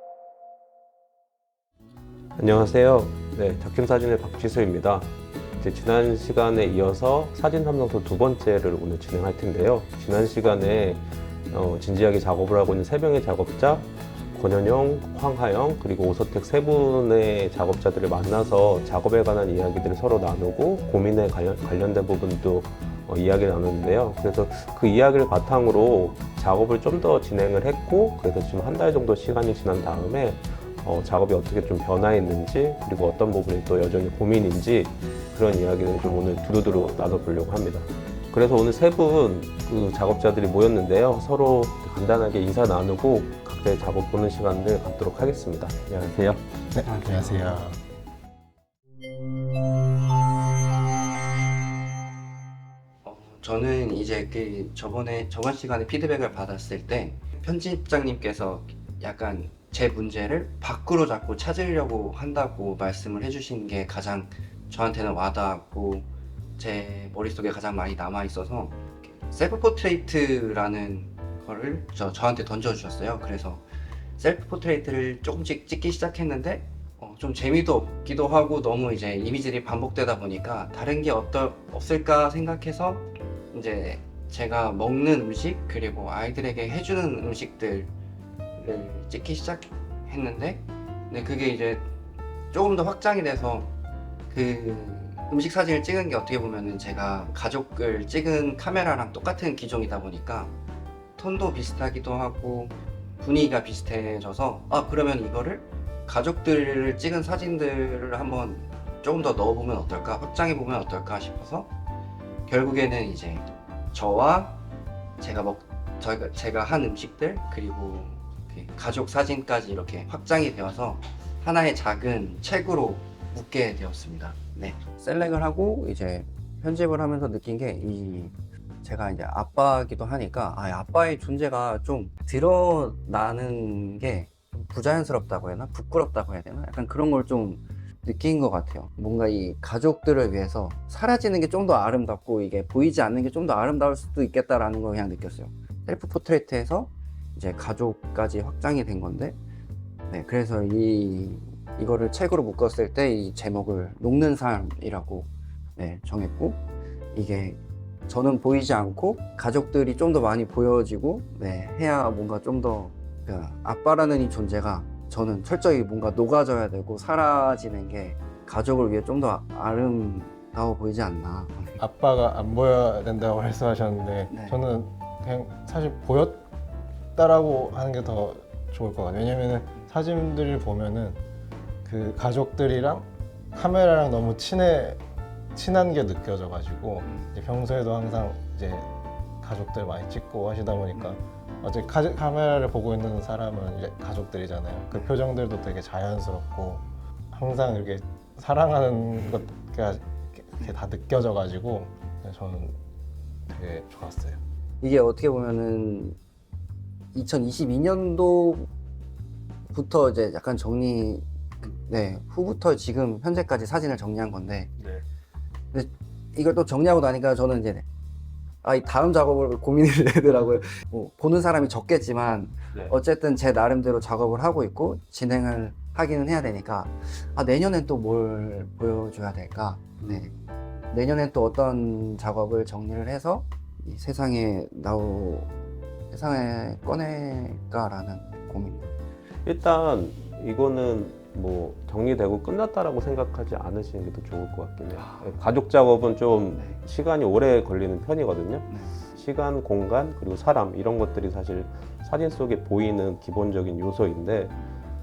안녕하세요. 네 작품 사진의 박지수입니다 이제 지난 시간에 이어서 사진 삼성소 두 번째를 오늘 진행할 텐데요. 지난 시간에 어, 진지하게 작업을 하고 있는 세 명의 작업자, 권현영, 황하영, 그리고 오서택 세 분의 작업자들을 만나서 작업에 관한 이야기들을 서로 나누고 고민에 관련, 관련된 부분도 어, 이야기를 나눴는데요. 그래서 그 이야기를 바탕으로 작업을 좀 더 진행을 했고, 그래서 지금 한 달 정도 시간이 지난 다음에 어, 작업이 어떻게 좀 변화했는지, 그리고 어떤 부분이 또 여전히 고민인지, 그런 이야기를 좀 오늘 두루두루 나눠보려고 합니다. 그래서 오늘 세 분 그 작업자들이 모였는데요. 서로 간단하게 인사 나누고 각자의 작업 보는 시간을 갖도록 하겠습니다. 안녕하세요. 네, 안녕하세요. 어, 저는 이제 그 저번에 저번 시간에 피드백을 받았을 때 편집장님께서 약간 제 문제를 밖으로 자꾸 찾으려고 한다고 말씀을 해주신 게 가장 저한테는 와닿았고 제 머릿속에 가장 많이 남아 있어서 셀프 포트레이트라는 거를 저, 저한테 던져주셨어요. 그래서 셀프 포트레이트를 조금씩 찍기 시작했는데 어, 좀 재미도 없기도 하고 너무 이제 이미지들이 반복되다 보니까 다른 게 어떨, 없을까 생각해서 이제 제가 먹는 음식 그리고 아이들에게 해주는 음식들을 찍기 시작했는데 근데 그게 이제 조금 더 확장이 돼서 그 음식 사진을 찍은 게 어떻게 보면은 제가 가족을 찍은 카메라랑 똑같은 기종이다 보니까 톤도 비슷하기도 하고 분위기가 비슷해져서 아 그러면 이거를 가족들을 찍은 사진들을 한번 조금 더 넣어보면 어떨까? 확장해 보면 어떨까 싶어서 결국에는 이제 저와 제가 먹 저희가 제가 한 음식들 그리고 그 가족 사진까지 이렇게 확장이 되어서 하나의 작은 책으로 묶게 되었습니다. 네 셀렉을 하고 이제 편집을 하면서 느낀 게 이 제가 이제 아빠기도 하니까 아 아빠의 존재가 좀 드러나는 게 부자연스럽다고 해야 하나 부끄럽다고 해야 되나 약간 그런 걸 좀 느낀 것 같아요. 뭔가 이 가족들을 위해서 사라지는 게 좀 더 아름답고 이게 보이지 않는 게 좀 더 아름다울 수도 있겠다라는 걸 그냥 느꼈어요. 셀프 포트레이트에서 이제 가족까지 확장이 된 건데, 네 그래서 이 이거를 책으로 묶었을 때 이 제목을 녹는 삶이라고 네, 정했고 이게 저는 보이지 않고 가족들이 좀 더 많이 보여지고 네, 해야 뭔가 좀더 그 아빠라는 이 존재가 저는 철저히 뭔가 녹아져야 되고 사라지는 게 가족을 위해 좀 더 아름다워 보이지 않나. 아빠가 안 보여야 된다고 말씀하셨는데 네. 저는 그냥 사실 보였다라고 하는 게 더 좋을 것 같아요. 왜냐면은 사진들을 보면은 그 가족들이랑 카메라랑 너무 친해 친한 게 느껴져가지고 이제 평소에도 항상 이제 가족들 많이 찍고 하시다 보니까 어제 카, 카메라를 보고 있는 사람은 이제 가족들이잖아요. 그 표정들도 되게 자연스럽고 항상 이렇게 사랑하는 것가 이렇게 다 느껴져가지고 저는 되게 좋았어요. 이게 어떻게 보면은 2022년도부터 이제 약간 정리, 네 후부터 지금 현재까지 사진을 정리한 건데 네. 이걸 또 정리하고 나니까 저는 이제 아, 이 다음 작업을 고민이 되더라고요. 뭐, 보는 사람이 적겠지만 네. 어쨌든 제 나름대로 작업을 하고 있고 진행을 하기는 해야 되니까 아, 내년엔 또 뭘 보여줘야 될까? 네. 내년엔 또 어떤 작업을 정리를 해서 이 세상에 나오 세상에 꺼낼까라는 고민. 일단 이거는 뭐 정리되고 끝났다라고 생각하지 않으시는 게 더 좋을 것 같긴 해요. 가족 작업은 좀 네. 시간이 오래 걸리는 편이거든요. 네. 시간, 공간, 그리고 사람 이런 것들이 사실 사진 속에 보이는 기본적인 요소인데